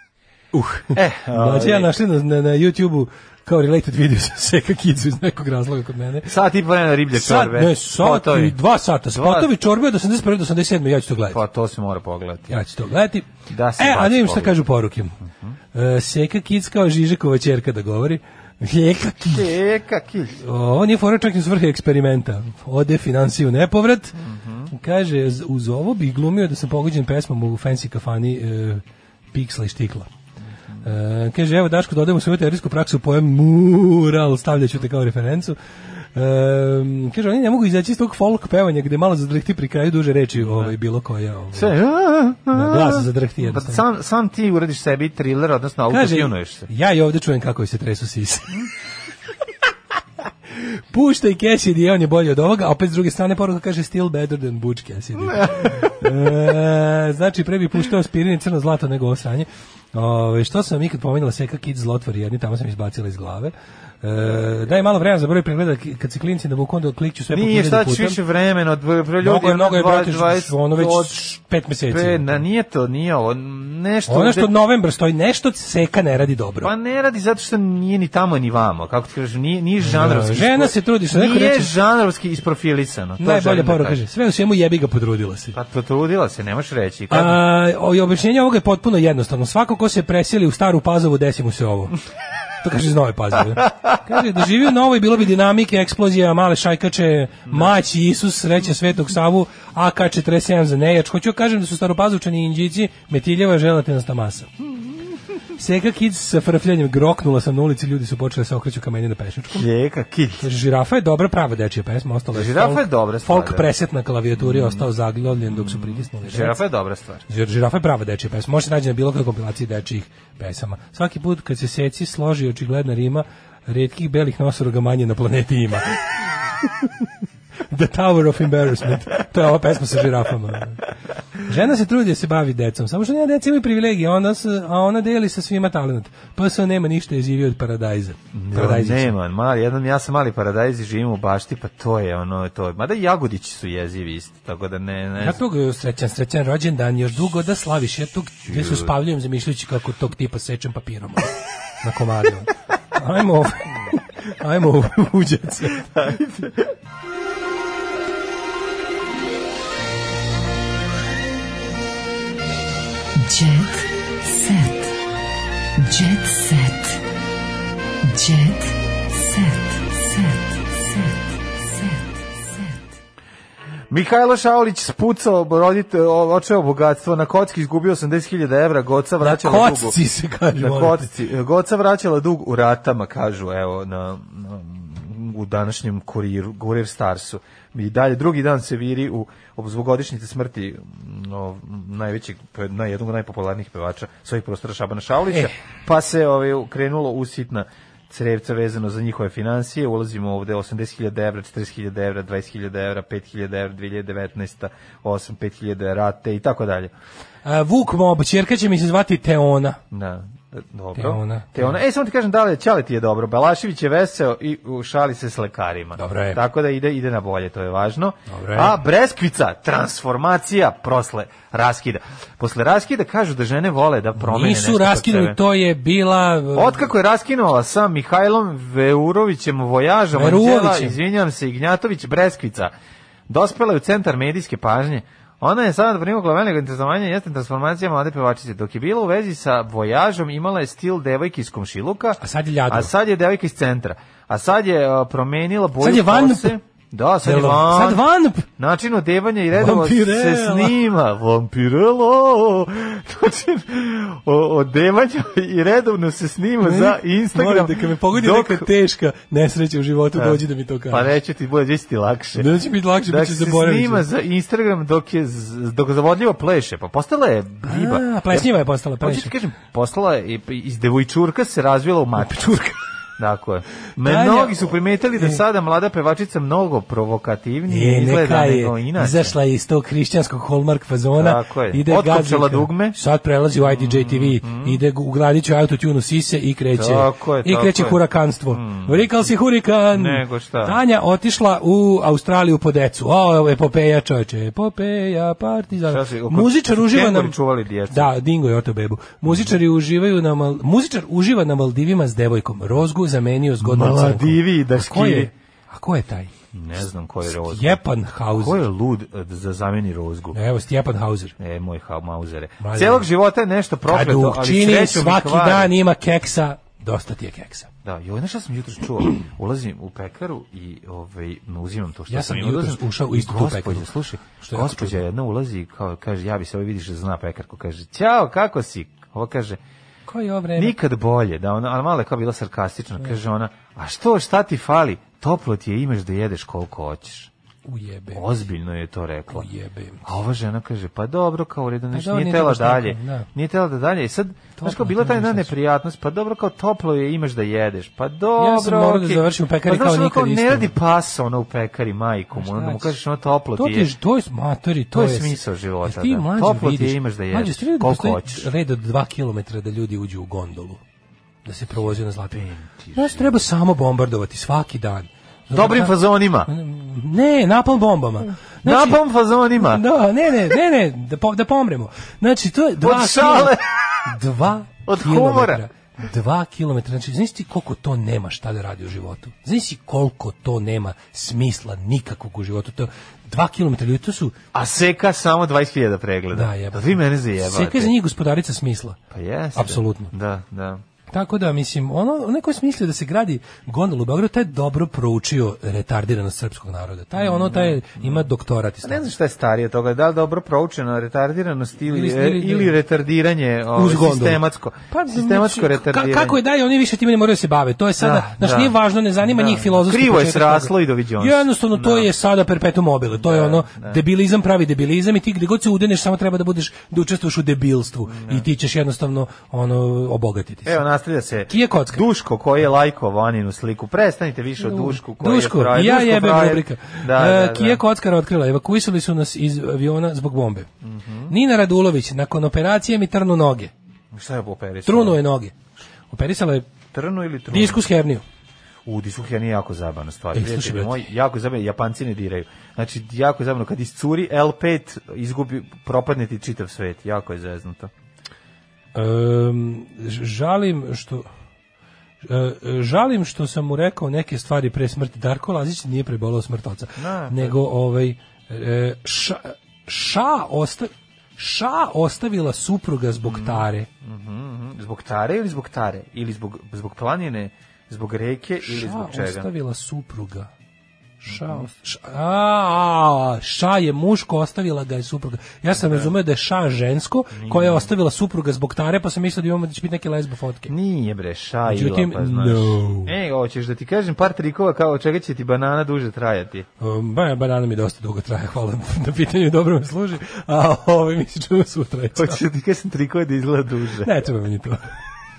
E, Mlađe ja ovaj, našli na, na, na YouTube-u kao related video sa Seka Kidsu iz nekog razloga kod mene. Sat i po vremena riblje Sad, čorbe. Pa ne, sat i Potovi. dva sata. Spotovi čorbe od 81. do 87. Ja ću to gledati. Pa to se mora pogledati. Ja ću to gledati. Da se e, a baci Mhm. da vidim šta pogled. kažu poruke. E, Seka Kids kao Žižekova čerka da govori. Seka Kids. Čeka, kilj. Ovo nije fora čak iz vrhe eksperimenta. Ode financije u nepovrat. Kaže, z- uz ovo bi glumio da sam pogođen pesmom u fancy kafani e, Piksla i Štikla. E, kaže, evo Daško, dodajemo svoju teorijsku praksu pojem mural, stavljaću te kao referencu. E, kaže, oni ne mogu izaći iz tog folk pevanja gde malo zadrhti pri kraju duže reči ovaj, bilo koja. Ovaj, Da. Sve, a, a, na glas zadrhti Pa jednostavno. sam, sam ti uradiš sebi thriller, odnosno autotunuješ se. ja i ovde čujem kako joj se tresu sise. Puštaj Cassidy, on je bolji od ovoga, a opet s druge strane poruka kaže still better than Butch Cassidy. e, znači, pre bi puštao aspirin i crno zlato nego ovo sranje. Ove, što sam vam ikad pomenula Seka Kids zlotvori jedni, tamo sam izbacila iz glave. E, daj malo vremena za broj pregleda, k- kad se klinci na onda klikću sve po Nije, hiljadu šta puta. ćeš više vremena, od ljudi, Mnogo je, mnogo je, brate, 20, ono već od pet meseci. Pe, na, nije to, nije ovo, nešto... Ono što gde- od novembra stoji, nešto Seka ne radi dobro. Pa ne radi zato što nije ni tamo ni vamo, kako ti kažeš, nije, nije žanrovski. Da, žena ispro- se trudi, što neko Nije reče. žanrovski isprofilisano. To Najbolja želim da poruka kaže, kažem. sve u svemu jebi ga potrudila se. Pa potrudila se, ne možeš reći. Kako? A, o- i objašnjenje ovoga je potpuno jednostavno. Svako ko se preseli u staru pazovu, desi mu se ovo. To kaže iz nove pazove. Kaže, da živi u novoj, bilo bi dinamike, eksplozija, male šajkače, maći, Isus, sreće Svetog Savu, AK-47 za nejač. Hoću da kažem da su staropazovčani i inđici, metiljeva, želate nas tamasa. Seka Kids sa frfljanjem groknula sam na ulici, ljudi su počeli da se okreću ka meni na pešničku. Seka Kids. Kaže, žirafa je dobra prava dečija pesma, ostala je Žirafa je folk- dobra stvar, Folk da. Mm. preset na klavijaturi je ostao zaglavljen dok su pritisnuli. Žirafa pa je dobra stvar. Žir- Žirafa je prava dečija pesma. Može se naći na bilo kakvoj kompilaciji dečijih pesama. Svaki put kad se seci složi očigledna rima, redkih belih nosoroga manje na planeti ima. The Tower of Embarrassment. To je ova pesma sa žirafama. Žena se trudi da se bavi decom, samo što njena deca imaju privilegije, ona s- a ona deli sa svima talent. Pa se nema ništa, je živio od paradajza. Paradajzica. Nema, mali, jedan, ja sam mali paradajz i živim u bašti, pa to je ono, to je. Mada i jagodići su jezivi isti, tako da ne, ne. Ja tog e, srećan, srećan rođendan, još dugo da slaviš, ja tog gdje se uspavljujem zamišljajući kako tog tipa sečem papirom ono, na komade. ono. Ajmo, ovo- ajmo ovo, uđec. Jet set. Jet set. Jet set. Set. Set. Set. Set. Mihajlo Šaolić spucao rodite, o- očeo bogatstvo, na kocki izgubio 80.000 evra, Goca vraćala dugu. kocci se kaže, Na molim te. kocci. Goca vraćala dug u ratama, kažu, evo, na, na u današnjem kuriru, kurir Starsu. I dalje, drugi dan se viri u obzvogodišnjice smrti no, najvećeg, pe- na jednog od najpopularnijih pevača svojih prostora Šabana Šaulića, Eh. pa se ovaj, krenulo u sitna crevca vezano za njihove financije. Ulazimo ovde 80.000 evra, 40.000 evra, 20.000 evra, 5.000 evra, 2019. 8, 5.000 rate i tako dalje. A, E, Vuk Mob, čerka će mi se zvati Teona. Da, e, dobro. Te ona. Te ona. E, samo ti kažem, da li Ćale ti je dobro. Balašević je veseo i u šali se s lekarima. Dobro je. Tako da ide, ide na bolje, to je važno. Dobro je. A Breskvica, transformacija prosle raskida. Posle raskida kažu da žene vole da promene Nisu nešto kod raskinuli, sebe. to je bila... Otkako je raskinula sa Mihajlom Veurovićem vojaža Veruovićem. Anđela, izvinjavam se, Ignjatović Breskvica, dospela je u centar medijske pažnje. Ona je sada primogla veliko interesovanje jeste transformacija mlade pevačice. Dok je bila u vezi sa vojažom, imala je stil devojke iz komšiluka, A sad je ljadno. a sad je devojka iz centra. A sad je a, promenila boju Sad je van- kose. Da, sad je Jel- van. sad vanp. Način odevanja i redova se Vampirella. snima. Vampirelo. Način o- odevanja i redovno se snima za Instagram. Moram da kad me pogodi dok- neka teška nesreća u životu, Da. dođi da mi to kaže. Pa reću ti, bude će ti lakše. Da će biti lakše, bit će zaboravit se ću. snima za Instagram dok je z- dok zavodljivo pleše. Pa postala je biba. A, plesnjiva je postala, Hoću pleše. ti kažem, postala je i- iz devojčurka se razvila u mačurka. Dakle, Tanja- mnogi su primetili da sada mlada pevačica mnogo provokativnije E, izgleda neka nego je inače. izašla je iz tog hrišćanskog Hallmark fazona. Tako je. Ide Otkopčala gazika. dugme. Mhm. Sad prelazi u IDJ TV. Ide u gladiću autotune u sise i kreće. Tako je, I tako kreće je. Mhm. hurakanstvo. Rikal si hurikan. Nego šta. Tanja otišla u Australiju po decu. O, evo epopeja čoveče. Epopeja, partizan. Šta si, oko- Muzičar uživa kenguri nam... čuvali djecu. Da, dingo je oto bebu. Muzičari uživaju na Mal- Muzičar uživa na Maldivima s devojkom. Rozgu zamenio s godnom crnkom. Maldivi da i A ko je? daškiri. A ko je taj? Ne znam ko je roz. Jepan Ko je Hauser. lud e, da zameni rozgu? Evo, Stjepan Hauser. E, moj ha, mauzere. Mladen. Celog života je nešto Kad prokleto, u ali čini srećom svaki i kvari. dan ima keksa, dosta ti je keksa. Da, joj, znaš šta sam jutros čuo? Ulazim u pekaru i ovaj, no, uzimam to što Ja sam sam jutros ulazim. ušao u istu tu Gospođa, pekaru. Slušaj, Što što je je jako gospođa čudno. jedna ulazi i kao, kaže, ja bi se ovaj vidiš da zna pekarku. Kaže, ćao, kako si? Ovo E, kaže, Ko je ovo vreme? nikad bolje. Da ona, ali malo je kao bila sarkastična. E. Kaže ona, a što, šta ti fali? Toplo ti je, imaš da jedeš koliko hoćeš. E. Ujebe. Ozbiljno je to rekla. Ujebem. A ova žena kaže, pa dobro, kao u redu, znači, dobro, nije nije tela tako što dalje. rekao, da. Nije tela da dalje. I sad, znaš kao, Toplo, bila to taj nije jedna znači. neprijatnost, pa dobro, kao toplo je, imaš da jedeš. Pa dobro, Ja sam morao da okej. završim u pekari pa, znaš, kao ono, nikad isto. Ne radi pasa ono u pekari, majku mu, onda mu Znači, kažeš ono toplo to ti je. To je matori, to, To je smisao života, Jesi ti da. mlađe Toplo ti je, vidiš- imaš da jedeš, Mlađe, jesi ti vidio da koliko postoji hoćeš. red od 2 km da ljudi uđu u gondolu. Da se provoze na zlatinu. Znaš, treba samo bombardovati svaki dan. Dobrim Zato- fazonima. da, Pa Ne, napalm bombama. Znači- Napalm fazonima. Da, ne, ne, ne, ne, da, po, da pomremo. Znači, to je dva Od šale. kilo- Dva Od humora. kilometra. Dva kilometra. Znači, znaš ti koliko to nema šta da radi u životu? Znaš ti koliko to nema smisla nikakvog u životu? To, dva kilometra ljudi, to su... A seka samo 20.000 pregleda. Da, jebate. Vi mene Pa zajebate. Seka je za njih gospodarica smisla. Pa jeste. Apsolutno. Da, da. Tako da, mislim, ono, onaj koji smislio da se gradi gondola u Beogradu, taj je dobro proučio retardiranost srpskog naroda. Taj je ono, taj je- ima doktorat. iz Pa Ne znam šta je starije od toga, da li dobro proučena retardiranost ili, Ili- ili, ili- retardiranje ovaj, Uz gondolu. sistematsko. Pa, znači, sistematsko ka- retardiranje. Kako je dalje, oni više time ne moraju se bave. To je sada, Da, znaš, da. nije važno, ne zanima Da. njih filozofski. Krivo je početak toga. sraslo i doviđenja. Da. Jednostavno, to je sada perpetuum mobile. To je ono, debilizam pravi debilizam i ti gde god se udeneš, samo treba da budeš, da učestvuješ u debilstvu. I ti ćeš jednostavno, ono, obogatiti se. Evo, nastavlja se Kije kocka. Duško koji je lajkovao Aninu sliku. Prestanite više o Dušku koji Duško, je frajer. ja Duško jebem frajer. rubrika. E, Da, da, da. Kija Kockara otkrila, evakuisali su nas iz aviona zbog bombe. Mhm. Nina Radulović, nakon operacije mi trnu noge. Šta je operisao? Trunuo je noge. Operisala je Trnu ili trunu? diskus herniju. U Disuhija nije jako zabavna stvar. E, prijatelji slušaj, brate. moji, jako je zabavno, Japanci ne diraju. Znači, jako je zabavno. Kad iscuri L5, izgubi, propadne ti čitav svet. Jako je zeznuto. Ehm, ž- žalim što e, žalim što sam mu rekao neke stvari pre smrti Darko Lazić nije prebolao smrt oca Da, to- nego ovaj e, ša, ša, osta, ša ostavila supruga zbog tare Mhm, mhm. Zbog tare ili zbog tare? Ili zbog, zbog planine, zbog reke ili zbog Ša čega? Mm-hmm. ostavila supruga. Ša, ost- ša, a, a, ša je muško, ostavila ga je supruga. Ja sam razumeo da je ša žensko, koja je ostavila supruga zbog tare, pa sam mislio da imamo da će biti neke lesbo fotke. Nije bre, ša i Međutim, pa znaš. no. E, hoćeš da ti kažem par trikova kao od čega će ti banana duže trajati. Um, ba- banana mi dosta dugo traje, hvala na pitanju, dobro me služi. A ovo mi se čujemo sutra. Ćao. Hoćeš da ti kažem trikova da izgleda duže. Ne treba mi ni to.